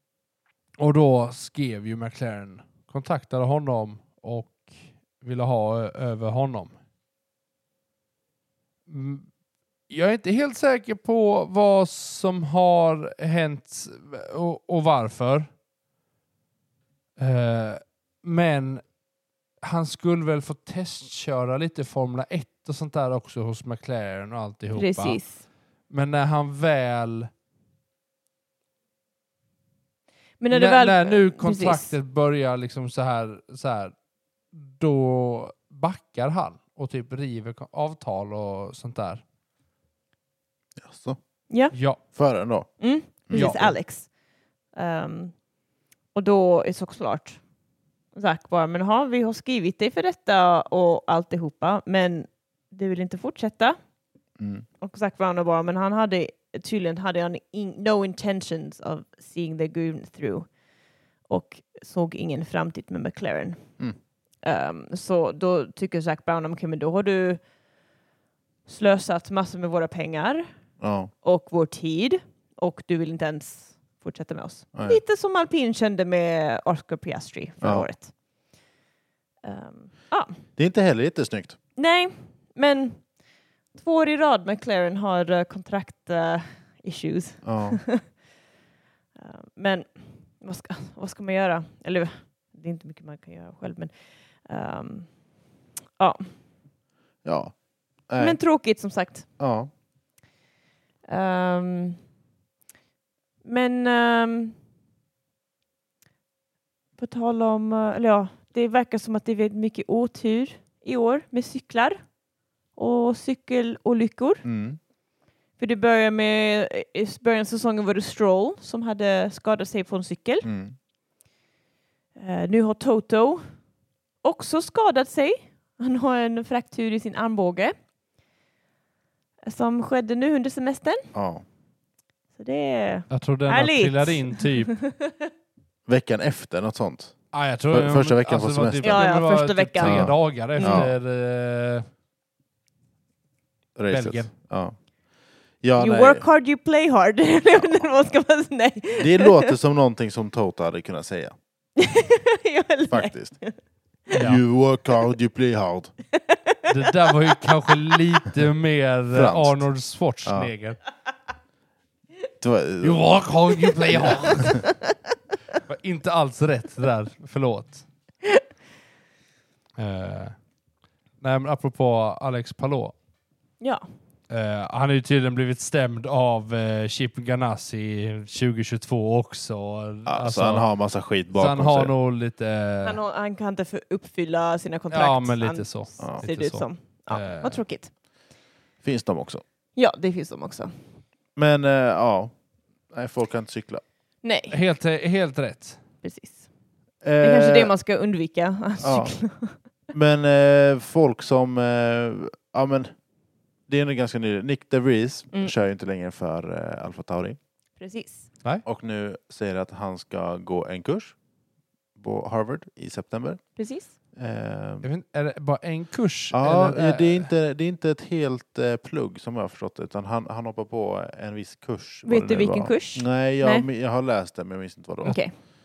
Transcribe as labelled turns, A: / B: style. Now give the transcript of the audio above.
A: och då skrev ju McLaren, kontaktade honom och ville ha ö- över honom. Mm, Jag är inte helt säker på vad som har hänt och, och varför. Eh, men han skulle väl få testköra lite Formula 1 och sånt där också hos McLaren och alltihopa.
B: Precis.
A: Men när han väl
B: Men när,
A: när,
B: du väl...
A: när nu
B: Precis.
A: kontraktet börjar liksom så här, så här, då backar han och typ river kon- avtal och sånt där.
C: Jaså?
B: Ja,
A: Ja,
C: Föraren då?
B: mm, precis.
A: Ja.
B: Alex. Ehm, och då är såklart Zack bara, men ha, vi har skrivit dig för detta och alltihopa, men du vill inte fortsätta.
C: Mm.
B: Och Zac Brown bara, men han hade tydligen hade han in, no intentions of seeing the goon through och såg ingen framtid med McLaren.
C: Mm.
B: Ehm, så då tycker Zac Brown, okej men då har du slösat massor med våra pengar
C: Ja.
B: och vår tid och du vill inte ens fortsätta med oss.
C: nej.
B: Lite som alpin kände med Oscar Piastri förra
C: Ja.
B: året. Ehm, ja.
C: Det är inte heller jättesnyggt.
B: Nej, men två år i rad McLaren har eh, kontrakt eh, issues.
C: Ja.
B: Eh, men vad ska, vad ska man göra? Eller det är inte mycket man kan göra själv, men, ehm,
C: ja. Nej.
B: men tråkigt som sagt.
C: ja.
B: Ehm, men ehm, på tal om, eh, eller ja, det verkar som att det är väldigt mycket otur i år med cyklar och cykelolyckor.
C: Mm.
B: För det började med, eh, i början av säsongen var det Stroll som hade skadat sig på en cykel.
C: Mm.
B: Eh, nu har Toto också skadat sig. Han har en fraktur i sin armbåge som skedde nu under semestern.
C: ja.
B: Så det är...
A: jag tror den
B: Härligt.
A: trillade in typ...
C: Veckan efter något sånt.
A: Ja, jag tror,
C: För- första veckan på
A: det var
C: semestern.
B: Ja, ja,
A: det var typ
B: första veckan.
A: Tre
C: Ja.
A: dagar efter... eh,
C: Racet.
A: Belgien.
C: Ja. Ja,
B: you
C: nej.
B: work hard, you play hard. Jag undrar vad ska man säga? Nej.
C: Det låter som någonting som Toto hade kunnat säga.
B: Ja, eller nej.
C: Faktiskt.
A: ja.
C: You work hard, you play hard.
A: Det där var ju kanske lite mer eh,
C: Franskt.
A: Arnold Schwarzenegger.
C: Det var-
A: You walk hard, you play hard. Var inte alls rätt det där, förlåt. Uh, nej men apropå Alex Palou.
B: Ja,
A: Eh, han har ju tydligen blivit stämd av eh, Chip Ganassi 2022 också.
C: Alltså, han har massa skit
A: så
C: bakom
A: han har
C: sig.
A: nog lite... eh,
B: han, har- han kan inte för- uppfylla sina kontrakt.
A: ja, men lite
B: han,
A: så.
C: Ja.
B: Ser
A: lite
B: det ut
A: så.
B: som. Ja,
A: Eh.
B: Vad tråkigt.
C: Finns de också.
B: Ja, det finns de också.
C: Men eh, ja, nej, folk kan inte cykla.
B: Nej,
A: Helt, helt rätt.
B: precis. Det är kanske
C: Eh,
B: det man ska undvika. att
C: ja.
B: cykla.
C: Men eh, folk som... Eh, ja, men, det är nog ganska nyligen. Nick DeVries
B: Mm.
C: kör ju inte längre för eh, Alfa Tauri.
B: Precis.
C: Och nu säger att han ska gå en kurs på Harvard i september.
B: Precis.
C: Eh,
A: Jag vet, inte, är det bara en kurs?
C: ja,
A: eller eh,
C: det är, inte, det är inte ett helt eh, plugg som jag har förstått det, utan han, han hoppar på en viss kurs. vad
B: Vet
C: det
B: du
C: nu
B: vilken
C: var.
B: kurs?
C: Nej jag,
B: Nej.
C: min- jag har läst det men jag minns inte vad det var.
B: Okej.